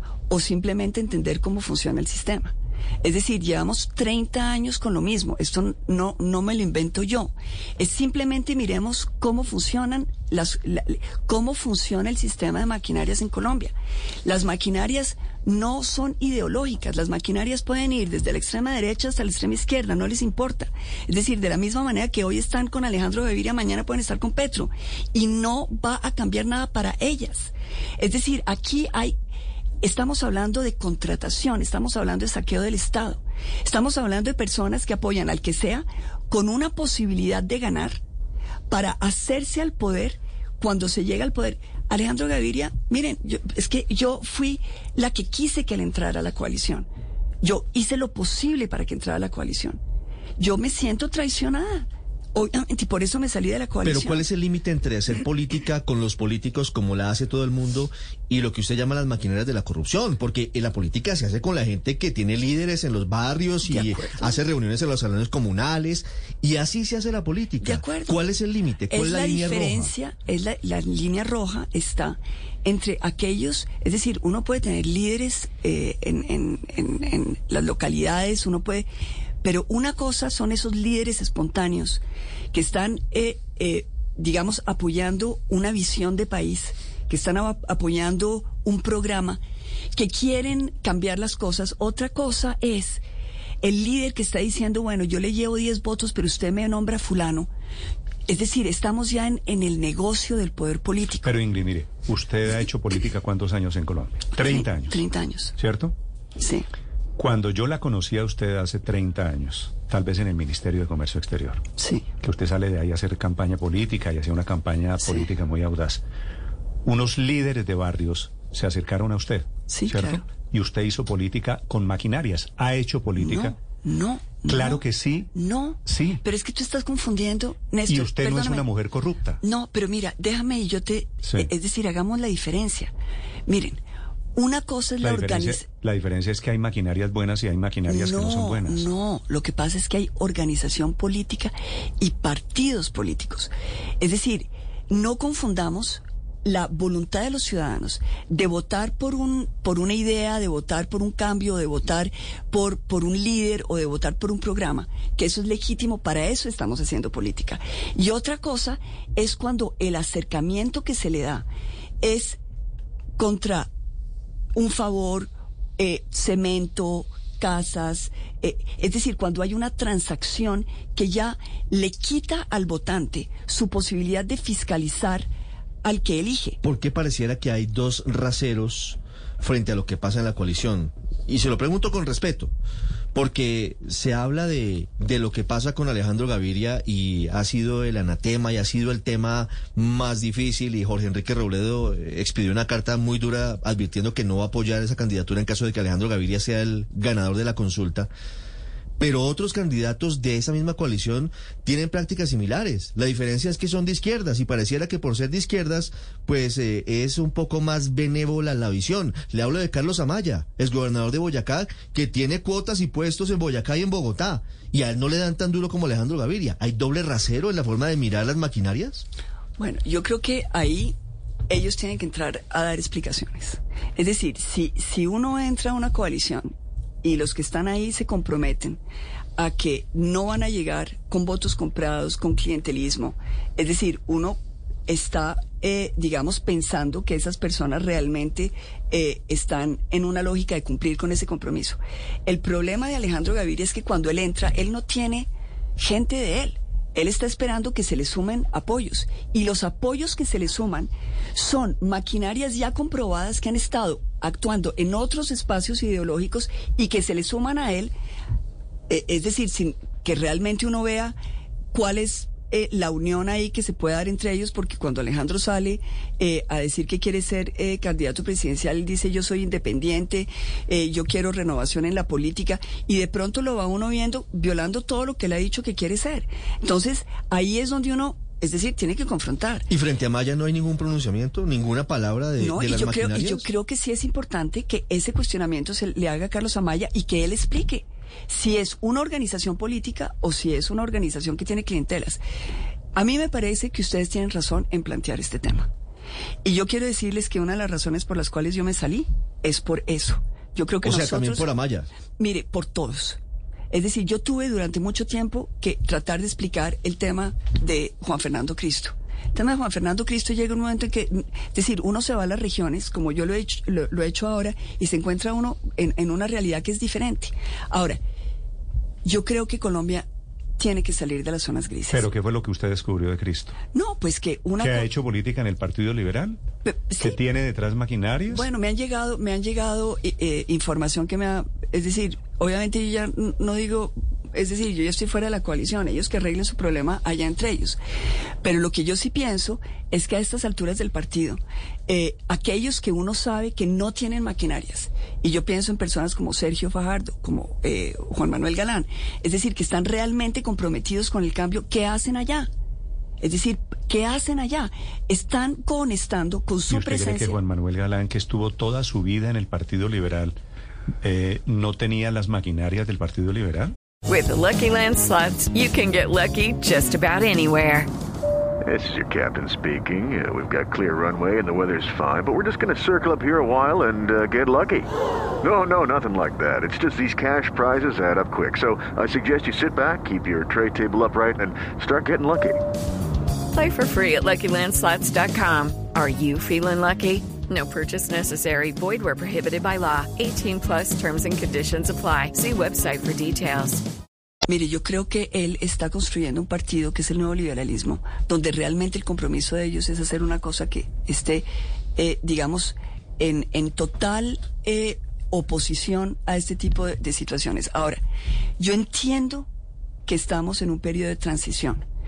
o simplemente entender cómo funciona el sistema. Es decir, llevamos 30 años con lo mismo. Esto no, no me lo invento yo. Es simplemente miremos cómo funcionan las, la- cómo funciona el sistema de maquinarias en Colombia. Las maquinarias no son ideológicas. Las maquinarias pueden ir desde la extrema derecha hasta la extrema izquierda. No les importa. Es decir, de la misma manera que hoy están con Alejandro Gaviria, mañana pueden estar con Petro. Y no va a cambiar nada para ellas. Es decir, aquí hay Estamos hablando de contratación, estamos hablando de saqueo del Estado, estamos hablando de personas que apoyan al que sea con una posibilidad de ganar para hacerse al poder cuando se llega al poder. Alejandro Gaviria, miren, yo- es que yo fui la que quise que él entrara a la coalición. Yo hice lo posible para que entrara a la coalición. Yo me siento traicionada. Obviamente, y por eso me salí de la coalición. Pero ¿cuál es el límite entre hacer política con los políticos como la hace todo el mundo y lo que usted llama las maquinarias de la corrupción? Porque en la política se hace con la gente que tiene líderes en los barrios y hace reuniones en los salones comunales y así se hace la política. De acuerdo. ¿Cuál es el límite? ¿Cuál es la, la, línea diferencia, es la, la línea roja está entre aquellos, es decir, uno puede tener líderes eh, en, en- en- en las localidades, uno puede, pero una cosa son esos líderes espontáneos que están, eh, eh, digamos, apoyando una visión de país, que están apoyando un programa, que quieren cambiar las cosas. Otra cosa es el líder que está diciendo, bueno, yo le llevo 10 votos, pero usted me nombra fulano. Es decir, estamos ya en, en el negocio del poder político. Pero Ingrid, mire, usted ha hecho política cuántos años en Colombia? 30 años. 30 años, ¿Cierto? sí. Cuando yo la conocí a usted hace 30 años, tal vez en el Ministerio de Comercio Exterior, Sí. que usted sale de ahí a hacer campaña política y hacía una campaña Sí. política muy audaz, unos líderes de barrios se acercaron a usted, Sí, ¿cierto? claro. Y usted hizo política con maquinarias. ¿Ha hecho política? No, no. Claro no, que sí. No. Sí. Pero es que tú estás confundiendo, Néstor. Y usted no es una mujer corrupta. No, pero mira, déjame y yo te... Sí. eh, Es decir, hagamos la diferencia. Miren, una cosa es la, La organización... la diferencia es que hay maquinarias buenas y hay maquinarias que no son buenas. No, lo que pasa es que hay organización política y partidos políticos. Es decir, no confundamos la voluntad de los ciudadanos de votar por un por una idea, de votar por un cambio, de votar por por un líder o de votar por un programa, que eso es legítimo, para eso estamos haciendo política. Y otra cosa es cuando el acercamiento que se le da es contra un favor, eh, cemento, casas, eh, es decir, cuando hay una transacción que ya le quita al votante su posibilidad de fiscalizar al que elige. ¿Por qué pareciera que hay dos raseros frente a lo que pasa en la coalición? Y se lo pregunto con respeto, porque se habla de, de lo que pasa con Alejandro Gaviria y ha sido el anatema y ha sido el tema más difícil y Jorge Enrique Robledo expidió una carta muy dura advirtiendo que no va a apoyar esa candidatura en caso de que Alejandro Gaviria sea el ganador de la consulta. Pero otros candidatos de esa misma coalición tienen prácticas similares. La diferencia es que son de izquierdas y pareciera que por ser de izquierdas, pues eh, es un poco más benévola la visión. Le hablo de Carlos Amaya, es gobernador de Boyacá, que tiene cuotas y puestos en Boyacá y en Bogotá. Y a él no le dan tan duro como Alejandro Gaviria. ¿Hay doble rasero en la forma de mirar las maquinarias? Bueno, yo creo que ahí ellos tienen que entrar a dar explicaciones. Es decir, si, si uno entra a una coalición y los que están ahí se comprometen a que no van a llegar con votos comprados, con clientelismo. Es decir, uno está, eh, digamos, pensando que esas personas realmente eh, están en una lógica de cumplir con ese compromiso. El problema de Alejandro Gaviria es que cuando él entra, él no tiene gente de él. Él está esperando que se le sumen apoyos. Y los apoyos que se le suman son maquinarias ya comprobadas que han estado actuando en otros espacios ideológicos y que se le suman a él. Eh, es decir, sin que realmente uno vea cuál es eh, la unión ahí que se puede dar entre ellos, porque cuando Alejandro sale eh, a decir que quiere ser eh, candidato presidencial, él dice yo soy independiente, yo quiero renovación en la política, y de pronto lo va uno viendo violando todo lo que él ha dicho que quiere ser. Entonces, ahí es donde uno es decir, tiene que confrontar. ¿Y frente a Maya no hay ningún pronunciamiento, ninguna palabra de, No, de y las yo, creo, y yo creo que sí es importante que ese cuestionamiento se le haga a Carlos Amaya y que él explique si es una organización política o si es una organización que tiene clientelas. A mí me parece que ustedes tienen razón en plantear este tema. Y yo quiero decirles que una de las razones por las cuales yo me salí es por eso. Yo creo que o sea, también por Amaya. Mire, por todos. Es decir, yo tuve durante mucho tiempo que tratar de explicar el tema de Juan Fernando Cristo. El tema de Juan Fernando Cristo llega un momento en que, es decir, uno se va a las regiones, como yo lo he hecho, lo, lo he hecho ahora, y se encuentra uno en una realidad que es diferente. Ahora, yo creo que Colombia tiene que salir de las zonas grises. ¿Pero qué fue lo que usted descubrió de Cristo? no, pues que una... ¿Que ha hecho política en el Partido Liberal? Sí. ¿Que tiene detrás maquinarias? Bueno, me han llegado, me han llegado eh, eh, información que me ha, es decir, obviamente yo ya no digo, es decir, yo ya estoy fuera de la coalición, ellos que arreglen su problema allá entre ellos. Pero lo que yo sí pienso es que a estas alturas del partido, eh, aquellos que uno sabe que no tienen maquinarias, y yo pienso en personas como Sergio Fajardo, como eh, Juan Manuel Galán, es decir, que están realmente comprometidos con el cambio, ¿qué hacen allá? Es decir, ¿qué hacen allá? Están conectando con ¿Y su usted cree presencia. que Juan Manuel Galán, que estuvo toda su vida en el Partido Liberal, eh, no tenía las maquinarias del Partido Liberal? With the Lucky Land slots, you can get lucky just about anywhere. This is your captain speaking. Uh, we've got clear runway and the weather's fine, but we're just going to circle up here a while and uh, get lucky. No, no, nothing like that. It's just these cash prizes add up quick. So I suggest you sit back, keep your tray table upright, and start getting lucky. Play for free at LuckyLandSlots.com. Are you feeling lucky? No purchase necessary. Void where prohibited by law. 18 plus terms and conditions apply. See website for details. Mire, yo creo que él está construyendo un partido que es el nuevo liberalismo, donde realmente el compromiso de ellos es hacer una cosa que esté, eh, digamos, en, en total eh, oposición a este tipo de, de situaciones. Ahora, yo entiendo que estamos en un periodo de transición,